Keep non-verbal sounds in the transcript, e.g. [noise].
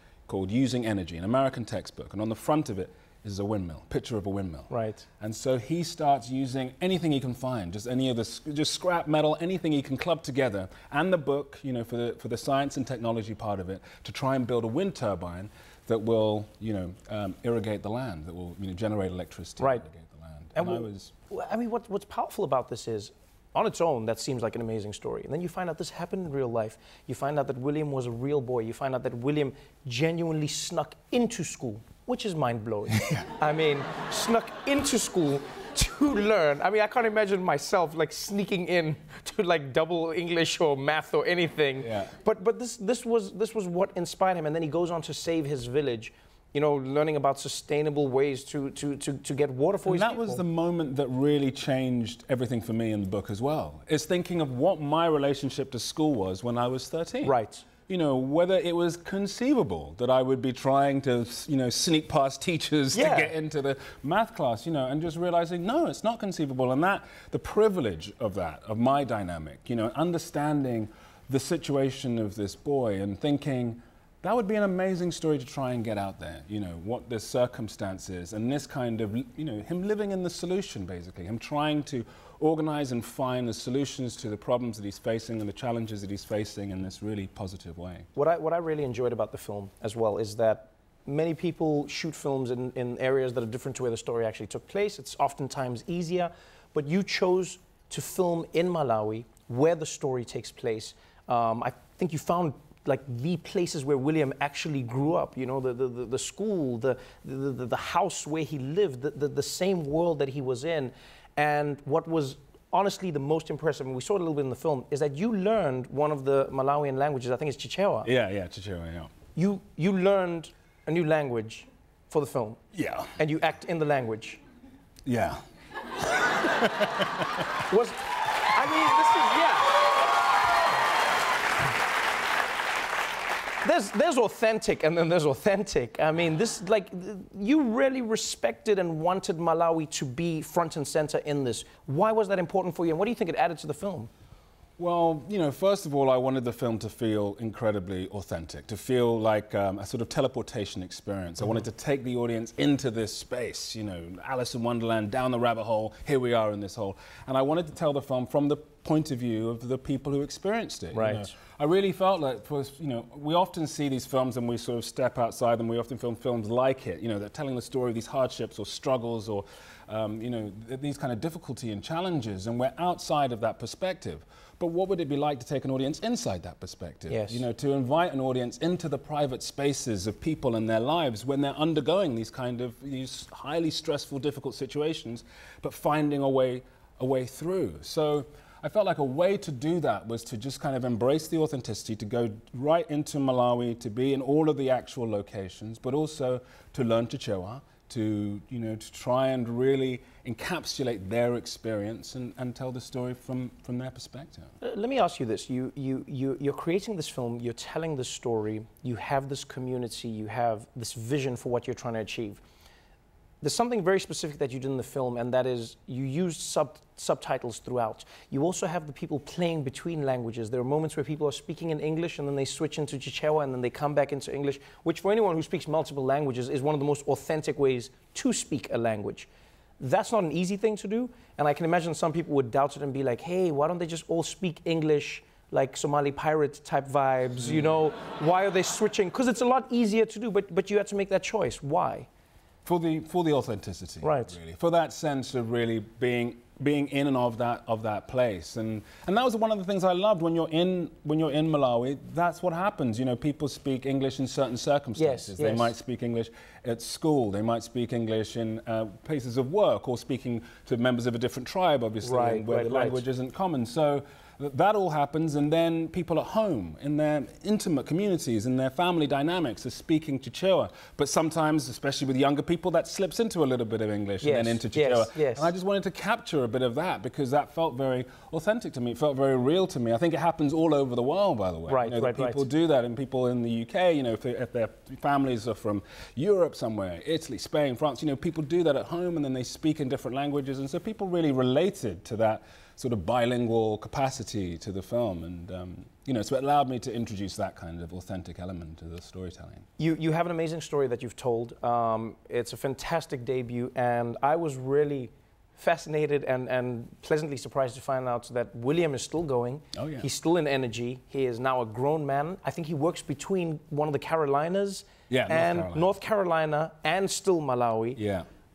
called Using Energy, an American textbook. And on the front of it is a windmill, picture of a windmill. Right. And so he starts using anything he can find, just any of the, just scrap metal, anything he can club together, and the book, you know, for the, for the science and technology part of it, to try and build a wind turbine that will, you know, um, irrigate the land, that will, you know, generate electricity, Right. irrigate the land. And And, I was, I mean, what, what's powerful about this is, on its own, that seems like an amazing story. And then you find out this happened in real life. You find out that William was a real boy. You find out that William genuinely snuck into school, which is mind blowing. [laughs] I mean, snuck into school to learn. I mean, I can't imagine myself like sneaking in to like double English or math or anything. Yeah. But but this this was this was what inspired him, and then he goes on to save his village. You know, learning about sustainable ways to to to, to get water for And his that people. was the moment that really changed everything for me in the book as well. Is thinking of what my relationship to school was when I was 13. Right. You know, whether it was conceivable that I would be trying to, you know, sneak past teachers Yeah. to get into the math class, you know, and just realizing, no, it's not conceivable. And that, the privilege of that, of my dynamic, you know, understanding the situation of this boy and thinking, that would be an amazing story to try and get out there, you know, what the circumstances and this kind of, you know, him living in the solution, basically, him trying to organize and find the solutions to the problems that he's facing and the challenges that he's facing in this really positive way. What I, what I really enjoyed about the film as well is that many people shoot films in, in areas that are different to where the story actually took place. It's oftentimes easier, but you chose to film in Malawi where the story takes place. Um, I think you found like the places where William actually grew up, you know, the, the, the, the school, the, the, the, the house where he lived, the, the, the same world that he was in. And what was honestly the most impressive, and we saw it a little bit in the film, is that you learned one of the Malawian languages, I think it's Chichewa Yeah, yeah, Chichewa, yeah. you you learned a new language for the film Yeah. and you act in the language Yeah. was i mean this is yeah there's there's authentic and then there's authentic i mean this like you really respected and wanted malawi to be front and center in this why was that important for you and what do you think it added to the film Well, you know, first of all, I wanted the film to feel incredibly authentic, to feel like um, a sort of teleportation experience. I wanted to take the audience into this space, you know, Alice in Wonderland, down the rabbit hole, here we are in this hole. And I wanted to tell the film from the point of view of the people who experienced it. you Right. know. I really felt like, for, you know, we often see these films and we sort of step outside them. We often film films like it. You know, they're telling the story of these hardships or struggles or, um, you know, th- these kind of difficulty and challenges, and we're outside of that perspective. But what would it be like to take an audience inside that perspective? Yes. You know, to invite an audience into the private spaces of people and their lives when they're undergoing these kind of these highly stressful, difficult situations, but finding a way a way through. So I felt like a way to do that was to just kind of embrace the authenticity, to go right into Malawi, to be in all of the actual locations, but also to learn Chichewa, to you know to try and really encapsulate their experience and, and tell the story from, from their perspective. Uh, Let me ask you this. You, you, you, you're creating this film, you're telling this story, you have this community, you have this vision for what you're trying to achieve. There's something very specific that you did in the film, and that is you used sub- subtitles throughout. You also have the people playing between languages. There are moments where people are speaking in English and then they switch into Chichewa and then they come back into English, which for anyone who speaks multiple languages is one of the most authentic ways to speak a language. That's not an easy thing to do, and I can imagine some people would doubt it and be like, hey, why don't they just all speak English? like Somali pirate type vibes, you know? Why are they switching? Because it's a lot easier to do, but, but you had to make that choice. Why? For the for the authenticity Right. really for that sense of really being being in and of that of that place and and that was one of the things I loved when you're in when you're in Malawi that's what happens you know people speak English in certain circumstances they yes. might speak English at school they might speak English in uh, places of work or speaking to members of a different tribe obviously Right, where right, the right. language isn't common so that all happens and then people at home in their intimate communities in their family dynamics are speaking Chichewa. But sometimes especially with younger people that slips into a little bit of English and then into yes, Chichewa. yes. and I just wanted to capture a bit of that because that felt very authentic to me. It felt very real to me. I think it happens all over the world by the way. Right, you know, right, right. people do that and people in the UK you know if, if their families are from Europe somewhere Italy Spain France you know people do that at home and then they speak in different languages. And so people really related to that sort of bilingual capacity to the film and um, you know so it allowed me to introduce that kind of authentic element to the storytelling You, you have an amazing story that you've told. Um, it's a fantastic debut, and I was really fascinated and, and pleasantly surprised to find out that William is still going. Oh, yeah. He's still in energy. He is now a grown man. I think he works between one of the Carolinas Yeah, North and Carolina. North Carolina and still Malawi. yeah